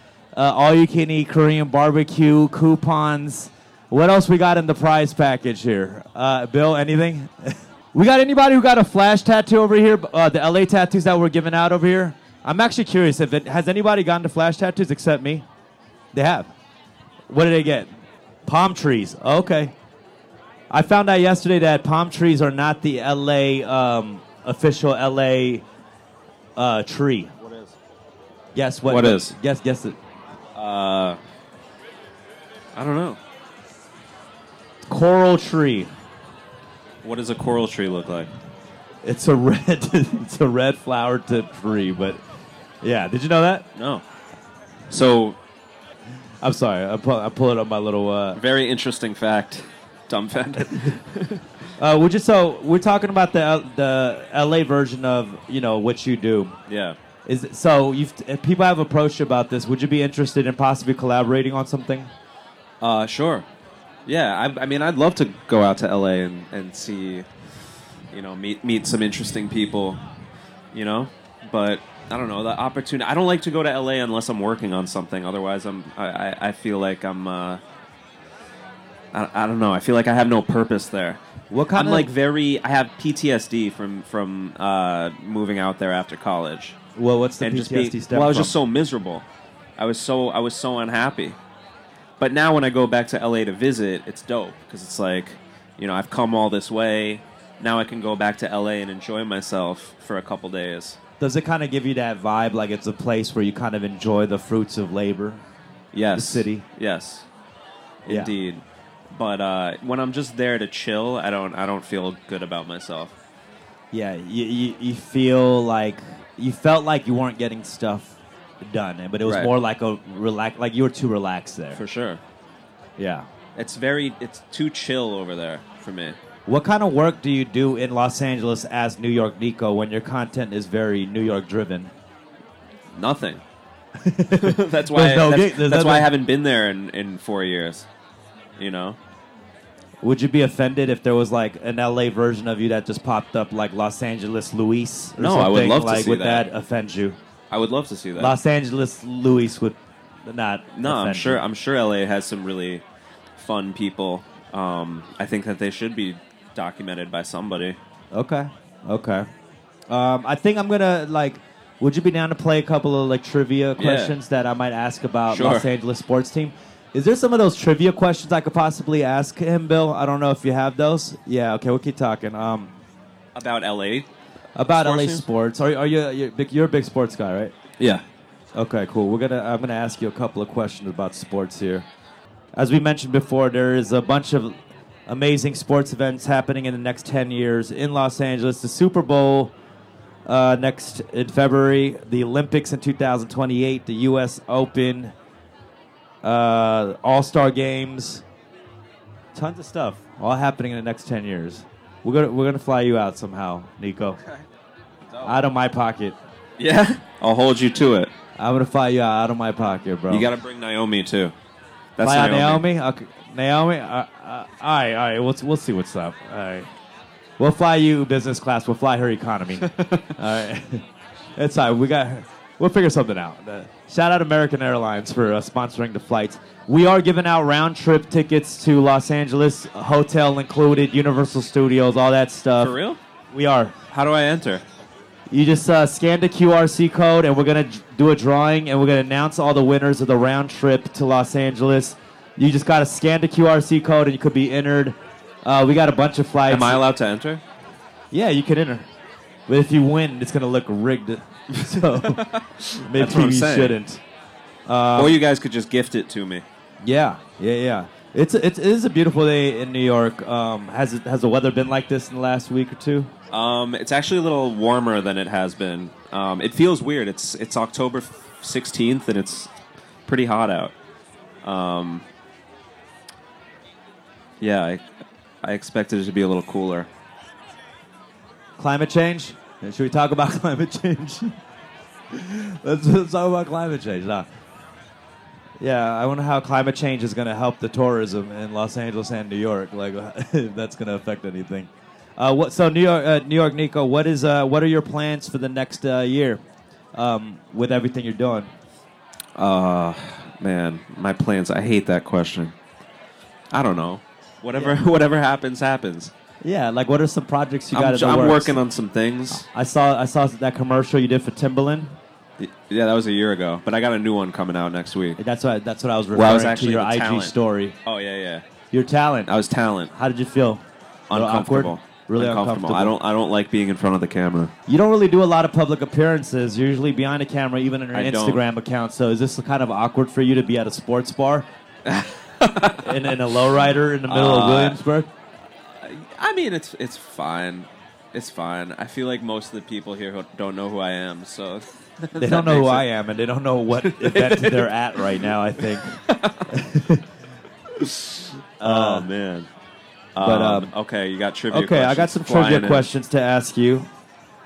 uh, all you can eat Korean barbecue coupons. What else we got in the prize package here, uh, Bill? Anything? we got anybody who got a flash tattoo over here? b- Uh, the LA tattoos that we're giving out over here. I'm actually curious if it has anybody gotten to flash tattoos except me. They have. What did they get? Palm trees. Okay. I found out yesterday that palm trees are not the LA um, official LA uh, tree. What is? Guess what? What is? Guess guess it. I don't know. Coral tree. What does a coral tree look like? It's a red. it's a red flower tip tree. But yeah, did you know that? No. So I'm sorry. I pull, I pull it up my little. Uh, very interesting fact. Dumbfounded. uh, we're just so we're talking about the L- the LA version of you know what you do. yeah. Is so you've if people have approached you about this. Would you be interested in possibly collaborating on something? Uh, sure. Yeah, I, I mean, I'd love to go out to LA and, and see, you know, meet meet some interesting people, you know. But I don't know the opportunity. I don't like to go to LA unless I'm working on something. Otherwise, I'm I, I, I feel like I'm. Uh, I, I don't know. I feel like I have no purpose there. What kind I'm of- like very. I have PTSD from from uh, moving out there after college Well, what's the and just PTSD being, step? well, I was from? just so miserable. I was so I was so unhappy. But now when I go back to LA to visit, it's dope because it's like, you know, I've come all this way. Now I can go back to LA and enjoy myself for a couple days. Does it kind of give you that vibe, like it's a place where you kind of enjoy the fruits of labor? Yes, city. Yes, Yeah. indeed. But uh, when I'm just there to chill, I don't I don't feel good about myself. Yeah, you, you, you feel like you felt like you weren't getting stuff done, eh, but it was Right. more like a relax, like you were too relaxed there. For sure, Yeah. it's very it's too chill over there for me. What kind of work do you do in Los Angeles as New York Nico when your content is very New York driven? Nothing. that's why. There's no that's gate, there's that's why I nothing. haven't been there in, in four years. You know. Would you be offended if there was like an LA version of you that just popped up, like Los Angeles Luis? Or No, I would something? love to like, see would that. that. offend you? I would love to see that. Los Angeles Luis would not. no, I'm offend sure. you. I'm sure LA has some really fun people. Um, I think that they should be documented by somebody. Okay. Okay. Um, I think I'm gonna like Would you be down to play a couple of like trivia Yeah. questions that I might ask about Sure. Los Angeles sports team? Is there some of those trivia questions I could possibly ask him, Bill? I don't know if you have those. Yeah, okay, we'll keep talking. Um, About LA? about Sports LA teams? sports. Are, are you you're, a big- you're a big sports guy, right? Yeah. Okay, cool. We're gonna I'm gonna ask you a couple of questions about sports here. As we mentioned before, there is a bunch of amazing sports events happening in the next 10 years in Los Angeles. The Super Bowl uh, next in February, the Olympics in 2028, the U.S. Open, uh, All Star Games, tons of stuff all happening in the next 10 years. We're gonna we're gonna fly you out somehow, Nico. Out of my pocket. Yeah? I'll hold you to it. I'm gonna fly you out of my pocket, bro. You got to bring Naomi, too. That's Fly out Naomi. Naomi. Okay. Naomi. Uh, uh, all right, all right. We'll, we'll see what's up. All right. We'll fly you business class. We'll fly her economy. all right. It's all right. We got. We'll figure something out. Uh, shout out American Airlines for uh, sponsoring the flights. We are giving out round trip tickets to Los Angeles, hotel included, Universal Studios, all that stuff. For real? We are. How do I enter? You just uh, scan the QRC code, and we're gonna j- do a drawing, and we're gonna announce all the winners of the round trip to Los Angeles. You just gotta scan the QRC code, and you could be entered. Uh, we got a bunch of flights. Am I allowed to enter? Yeah, you can enter. But if you win, it's gonna look rigged. So maybe what I'm you saying. shouldn't. Um, or you guys could just gift it to me. Yeah, yeah, yeah. It's it's it is a beautiful day in New York. Um, has it, has the weather been like this in the last week or two? Um, it's actually a little warmer than it has been. Um, it feels weird. It's it's October sixteenth and it's pretty hot out. Um, yeah, I, I expected it to be a little cooler. Climate change? Should we talk about climate change? let's, let's talk about climate change. Nah. Yeah, I wonder how climate change is going to help the tourism in Los Angeles and New York. Like, if that's going to affect anything. Uh, what, so, New York, uh, New York, Nico, what is uh, what are your plans for the next uh, year um, with everything you're doing? Man, my plans. I hate that question. I don't know. Whatever whatever happens happens. Yeah, like what are some projects you got? I'm, in the I'm works? working on some things. I saw I saw that commercial you did for Timberland. Y- Yeah, that was a year ago, but I got a new one coming out next week. That's what that's what I was referring Well, I was to actually your the IG talent. story. Oh yeah, yeah. Your talent. I was talent. How did you feel? A little Uncomfortable. awkward? Really uncomfortable. I don't I don't like being in front of the camera. You don't really do a lot of public appearances. You're usually behind a camera, even in your I don't. Instagram account. So is this kind of awkward for you to be at a sports bar in, in a lowrider in the middle of Uh, Williamsburg? I mean, it's it's fine. It's fine. I feel like most of the people here who don't know who I am, so They don't know who I am, and they don't know what event they're at right now. I think. Oh man. But, Um, um, okay, you got trivia. Okay, I got questions some flying trivia in. questions to ask you.